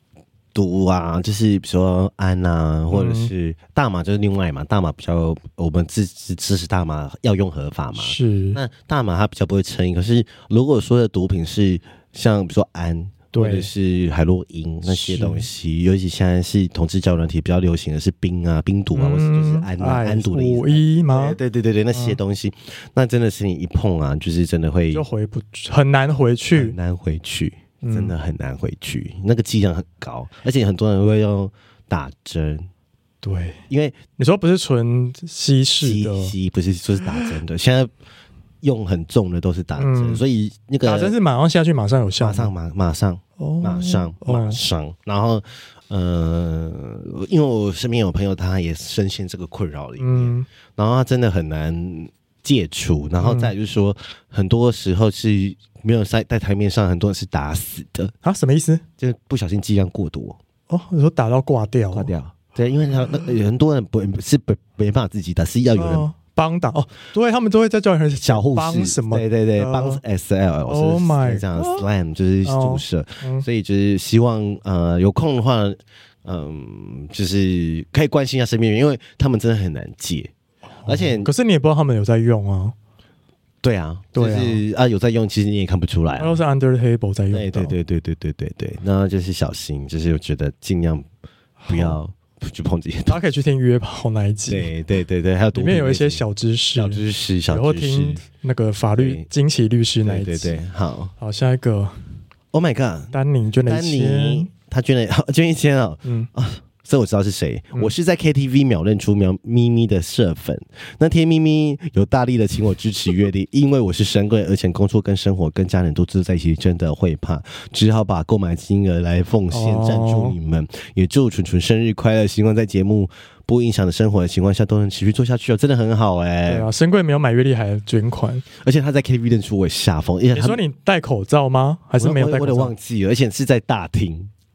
毒啊，就是比如说安啊，或嗯者是大麻，就是另外嘛，大麻比较我们支支支持大麻要用合法嘛。是，那大麻它比较不会成瘾，可是如果说的毒品是像比如说安。对或者是海洛因那些是东西，尤其现在是同志交流体比较流行的是冰啊、冰毒啊，或者就是安啊、哎安毒的意五思。一吗？嗯对对对对，那些东西，那真的是你一碰啊，就是真的会就回不很难回很去。难回去，嗯真的很难回去。那个剂量很高，而且很多人会用打针，对，因为你说不是纯西式西的，西不是就是打针的。现在用很重的都是打针，嗯所以那个打针是马上下去，马上有效吗，马上马马上哦马上哦马上，然后呃，因为我身边有朋友他也深陷这个困扰里面，嗯然后他真的很难戒除，然后再来就是说，很多时候是没有在在台面上，很多人是打死的，啊，什么意思？就是不小心剂量过多哦，你说打到挂掉哦，挂掉。对，因为他那有很多人不是不没办法自己打，是要有人哦帮打哦，对他们都会在叫人小护士帮什么对对对，呃帮 S L Oh my 这样 slam 就是注射，嗯所以就是希望呃有空的话，嗯，就是可以关心一下身边人，因为他们真的很难戒，而且哦可是你也不知道他们有在用啊，对啊，就对啊是啊有在用，其实你也看不出来他啊，都是 under the table 在用对对到，对对对对对对，那就是小心，就是我觉得尽量不要去碰这些东大家可以去听约炮那一集，西。对对对对，还有毒里面品有一那些集小知识小，知识、以后小知识听，那个法律对惊奇律师那对一对集。对，好好，下一个，Oh my God，丹宁捐了丹一千尼，他捐了 捐一千哦。嗯，这我知道是谁，嗯我是在 KTV 秒认出苗咪咪的社粉。那天咪咪有大力的请我支 持月历，因为我是神棍，而且工作跟生活跟家人都住在一起，真的会怕，只好把购买金额来奉献哦赞助你们。也祝纯纯生日快乐！希望在节目不影响的生活的情况下都能持续做下去哦，真的很好哎、对啊，深贵没有买月历还捐款。而且他在 KTV 认出我也吓疯，而且你他说你戴口罩吗？还是没有我戴我口有点罩忘？记了，而且是在大厅